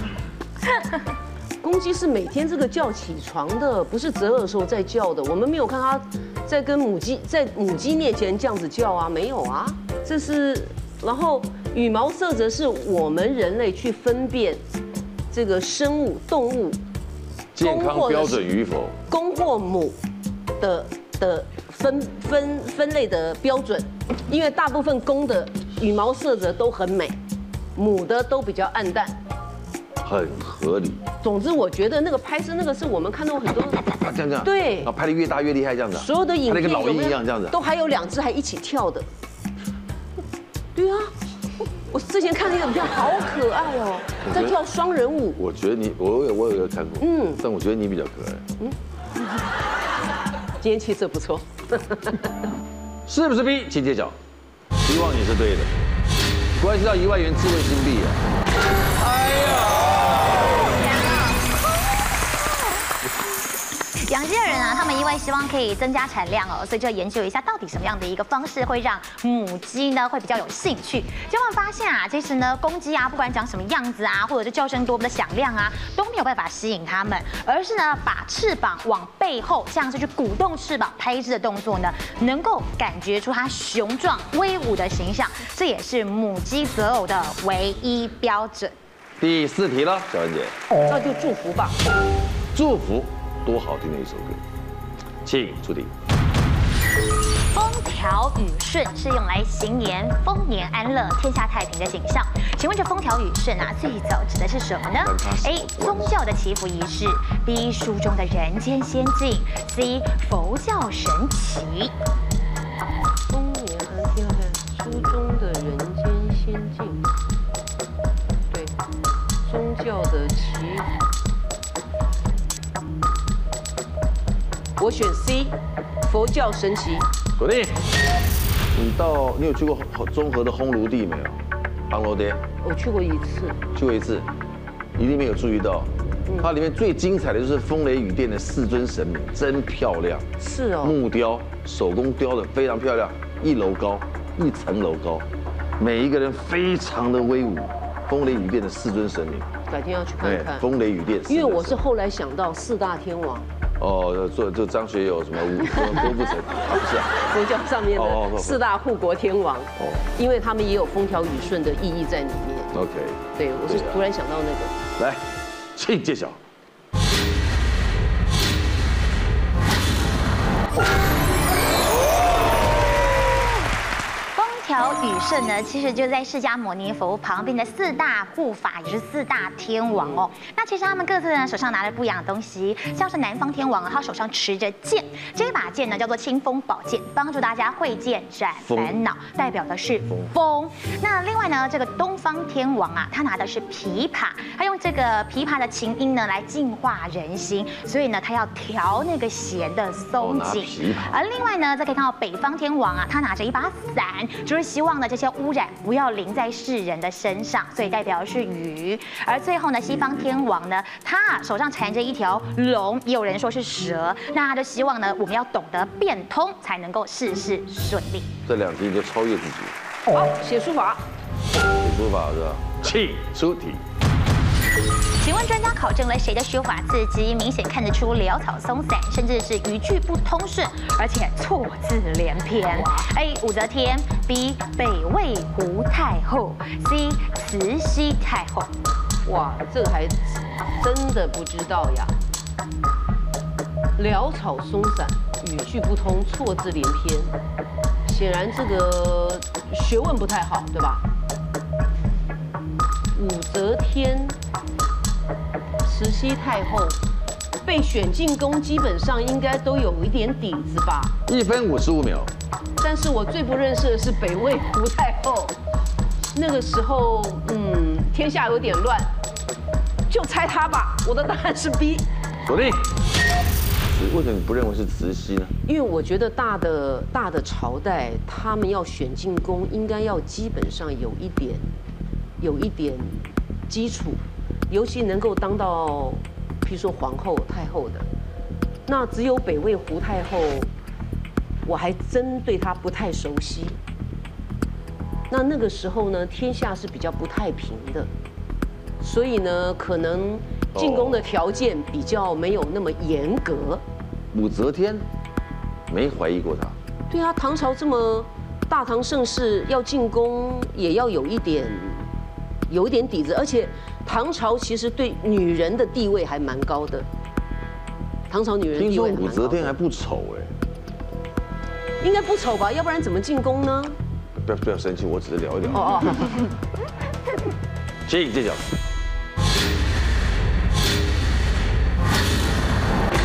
公鸡是每天这个叫起床的，不是择偶的时候在叫的。我们没有看它在跟母鸡在母鸡面前这样子叫啊，没有啊。这是，然后羽毛色泽是我们人类去分辨这个生物、动物健康标准与否，公或母的的分分分类的标准，因为大部分公的羽毛色泽都很美，母的都比较暗淡。很合理。总之，我觉得那个拍摄那个是我们看到过很多啊这样这样，对然后拍的越大越厉害，这样子啊，所有的影它那片个老有鹰没有一样这样子啊，都还有两只还一起跳的。对啊，我之前看那个影片好可爱哦，在跳双人舞。我觉得你，我有我有看过，嗯，但我觉得你比较可爱，今天气色不错。是不是 B？请揭晓。希望你是对的，关系到一万元智慧金币啊！养鸡的人啊，他们因为希望可以增加产量哦，所以就研究一下到底什么样的一个方式会让母鸡呢会比较有兴趣。结果发现啊，其实呢，公鸡啊，不管长什么样子啊，或者是叫声多么的响亮啊，都没有办法吸引它们，而是呢，把翅膀往背后这样子去鼓动翅膀拍翅的动作呢，能够感觉出它雄壮威武的形象，这也是母鸡择偶的唯一标准。第四题了，小文姐，那就祝福吧。祝福多好听的一首歌，请出题。风调雨顺是用来形言丰年安乐、天下太平的景象。请问这风调雨顺啊，最早指的是什么呢跟它什么？A. 宗教的祈福仪式；B. 书中的人间仙境；C. 佛教神奇。丰年安听看看，书中的人间仙境，对，宗教的祈福。我选 C，佛教神奇。锁定。你到你有去过综合的烘炉地没有？烘炉地我去过一次，去过一次，一定没有注意到，嗯它里面最精彩的就是风雷雨电的四尊神明，真漂亮。是哦，木雕，手工雕的非常漂亮，一楼高，一层楼高，每一个人非常的威武。风雷雨电的四尊神明，改天要去看看。风雷雨电四尊神明。因为我是后来想到四大天王，哦，做就张学友什么 武功郭富城，啊不是啊，佛教上面哦哦哦的四大护国天王，哦因为他们也有风调雨顺的意义在里面。 ，OK，对，我是对啊突然想到那个。来，请揭晓。风调雨顺呢，其实就在释迦牟尼佛旁边的四大护法，也是四大天王哦。那其实他们各自呢手上拿着不一样的东西，像是南方天王啊，他手上持着剑，这把剑呢叫做清风宝剑，帮助大家会剑斩烦恼，代表的是风。那另外呢，这个东方天王啊，他拿的是琵琶，他用这个琵琶的琴音呢来净化人心，所以呢，他要调那个弦的松哦拿紧。琵琶而另外呢，再可以看到北方天王啊，他拿着一把伞，就是希望呢这些污染不要淋在世人的身上，所以代表的是雨。而最后呢，西方天王呢，他啊手上缠着一条龙，也有人说是蛇，那他就希望呢，我们要懂得变通，才能够事事顺利。这两题你就超越自己，好，写书法。写书法是吧？请出题。请问专家考证了谁的书法字迹明显看得出潦草松散，甚至是语句不通顺，而且错字连篇？A. 武则天，B. 北魏胡太后，C. 慈禧太后。哇，这个还真的不知道呀。潦草松散，语句不通，错字连篇，显然这个学问不太好，对吧？武则天、慈禧太后被选进宫，基本上应该都有一点底子吧。一分五十五秒，但是我最不认识的是北魏胡太后，那个时候，嗯，天下有点乱，就猜她吧。我的答案是 B，锁定。为什么你不认为是慈禧呢？因为我觉得大的大的朝代，他们要选进宫，应该要基本上有一点，有一点基础，尤其能够当到，譬如说皇后、太后的。那只有北魏胡太后，我还真对她不太熟悉。那那个时候呢，天下是比较不太平的，所以呢，可能进宫的条件比较没有那么严格。武则天没怀疑过她，对啊，唐朝这么大唐盛世，要进宫也要有一点，有一点底子。而且唐朝其实对女人的地位还蛮高的，唐朝女人听地说位还武蛮则高天还的，不丑哎，应该不丑吧？要不然怎么进宫呢？不要不要生气，我只是聊一聊。哦 哦。接影这脚。